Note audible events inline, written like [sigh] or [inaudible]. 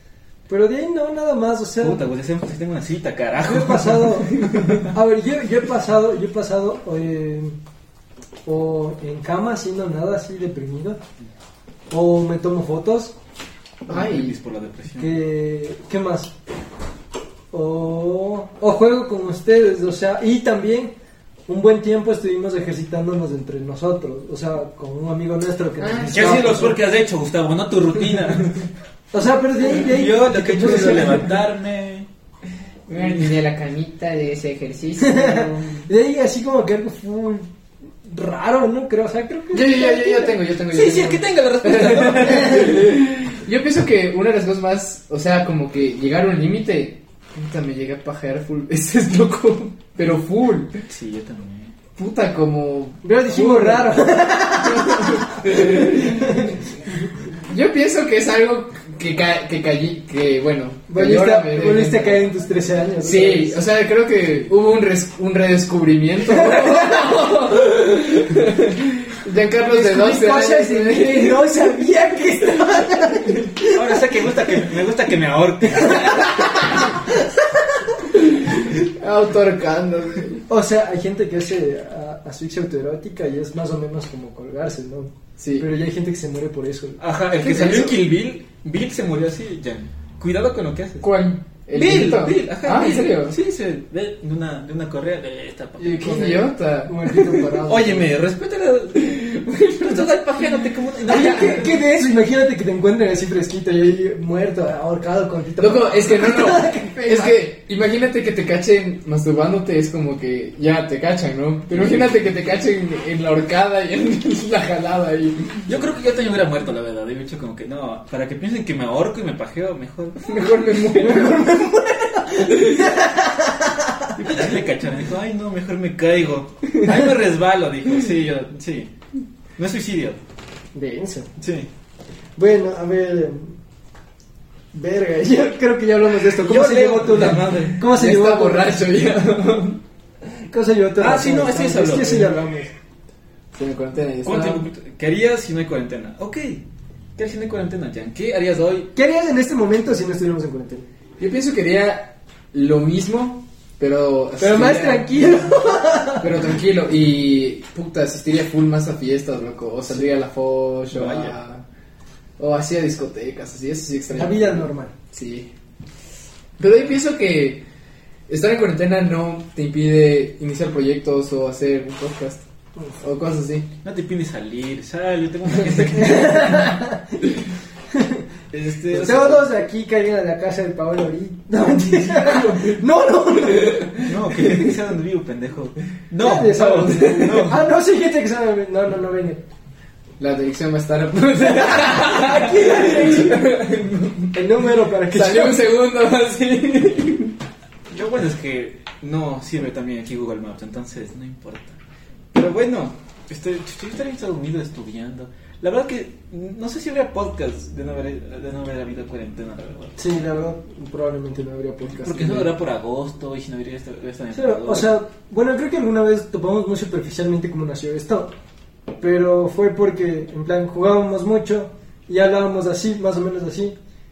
Pero de ahí no, nada más, o sea, Puta, pues hacemos que tengo una cita, carajo. yo he [laughs] pasado, a ver, yo, yo he pasado, yo he pasado eh, o en cama haciendo nada así deprimido, o me tomo fotos, Feliz Ay, por la depresión. que, ¿qué más? O, o juego con ustedes, o sea, y también un buen tiempo estuvimos ejercitándonos entre nosotros, o sea, con un amigo nuestro que... nos Ah, ¿Qué ha gustaba. sido lo peor que has hecho, Gustavo? No tu rutina. O sea, pero de ahí, de ahí... Yo lo que he hecho es de levantarme. de la camita de ese ejercicio. De ahí así como que algo full raro, ¿no? Creo, o sea, creo que... [laughs] Yo, yo, yo, yo, yo tengo, yo tengo. yo Sí, sí, tengo. es que tenga la respuesta. ¿no? [laughs] Yo pienso que una de las cosas más, o sea, como que llegar a un límite. Puta, me llegué a pajear full. Este es [laughs] loco, pero full. Sí, yo también. Puta, como. Pero dijimos Full. raro. Yo pienso que es algo que, ca- que caí, que bueno. que Volviste, ahora a- me doy volviste a cuenta. caer en tus 13 años. Sí, o sea, creo que hubo un, res- un [laughs] redescubrimiento. Giancarlo de 12 cosas de mí que años. no sabía que estaba... Ahora sé que, gusta que me gusta que me ahorque. Autorcando. O sea, hay gente que hace a- asfixia autoerótica y es más o menos como colgarse, ¿no? Sí. Pero ya hay gente que se muere por eso. Ajá, el ¿Qué que es salió en eso? Kill Bill, Bill se murió así, Jan. Cuidado con lo que haces. ¿Cuál? ¿El Bill, grito? Bill, ajá. Ah, ¿en Bill. serio? Sí, se ve de una, de una correa de esta. pa- Eh, Qué idiota. Un gatito parado. Óyeme, respeta la... Pues Pero estás ahí pajeándote como... No, Oye, ya. ¿qué, qué de eso? Imagínate que te encuentren así fresquito y ahí muerto, ahorcado con pito. Loco, es que no, [laughs] no. Es que imagínate que te cachen masturbándote, es como que ya te cachan, ¿no? Pero imagínate que te cachen en la horcada y en [laughs] la jalada y. Yo creo que yo también hubiera muerto, la verdad. He [laughs] dicho como que no, para que piensen que me ahorco y me pajeo, mejor. Mejor me muero. Y pues, me cacharon. Dijo, ay, no, mejor me caigo. Ahí me resbalo, dijo. Sí, yo, sí. No es suicidio. Denso. Sí. Bueno, a ver. Verga, [laughs] yo creo que ya hablamos de esto. ¿Cómo Yo se leo llevó tu la madre. ¿Cómo se Ya llevó está tu- borracho ya. ¿Cómo se llevó tu Ah, razón? sí, no, es que ya se Es habló. que sí, ya hablamos. Se me cuarentena y ¿Cuánto estaba- tiempo querías si no hay cuarentena? Ok. ¿Qué harías si no hay cuarentena, Jan? ¿Qué harías hoy? ¿Qué harías en este momento si no estuviéramos en cuarentena? Yo pienso que haría lo mismo, pero... Pero más asistiría- tranquilo. Pero tranquilo. Y, puta, asistiría full más a fiestas, loco. O saldría a la Foch, o Vaya. a... O así a discotecas, así, eso sí extraño. [laughs] La vida normal. Sí. Pero yo pienso que estar en cuarentena no te impide iniciar proyectos o hacer un podcast. O cosas así. No te pides salir, sal, yo tengo una gente que... [laughs] Pues este, o sea, Todos aquí caen a la casa de Paolo ahorita. [laughs] No, mentira. No, no, no. [laughs] No, que te dice dónde vivo, pendejo. No, Nadie sabe. no, no. [laughs] Ah, no, sí, gente que sabe. No, no, no, venga. La dirección va a estar... [laughs] Aquí la dirección. El número para que Salió un segundo, así. Lo bueno es que no sirve también aquí Google Maps, entonces no importa. Pero bueno, estoy, yo estaría en Estados Unidos estudiando. La verdad que no sé si habría podcast de no haber, de no haber habido cuarentena, la verdad. Sí, la verdad, probablemente no habría podcast. Porque eso era por agosto y si no habría esta, esta Claro, Pues o sea, bueno, creo que alguna vez topamos muy superficialmente cómo nació esto, pero fue porque, en plan, jugábamos mucho y hablábamos así, más o menos así,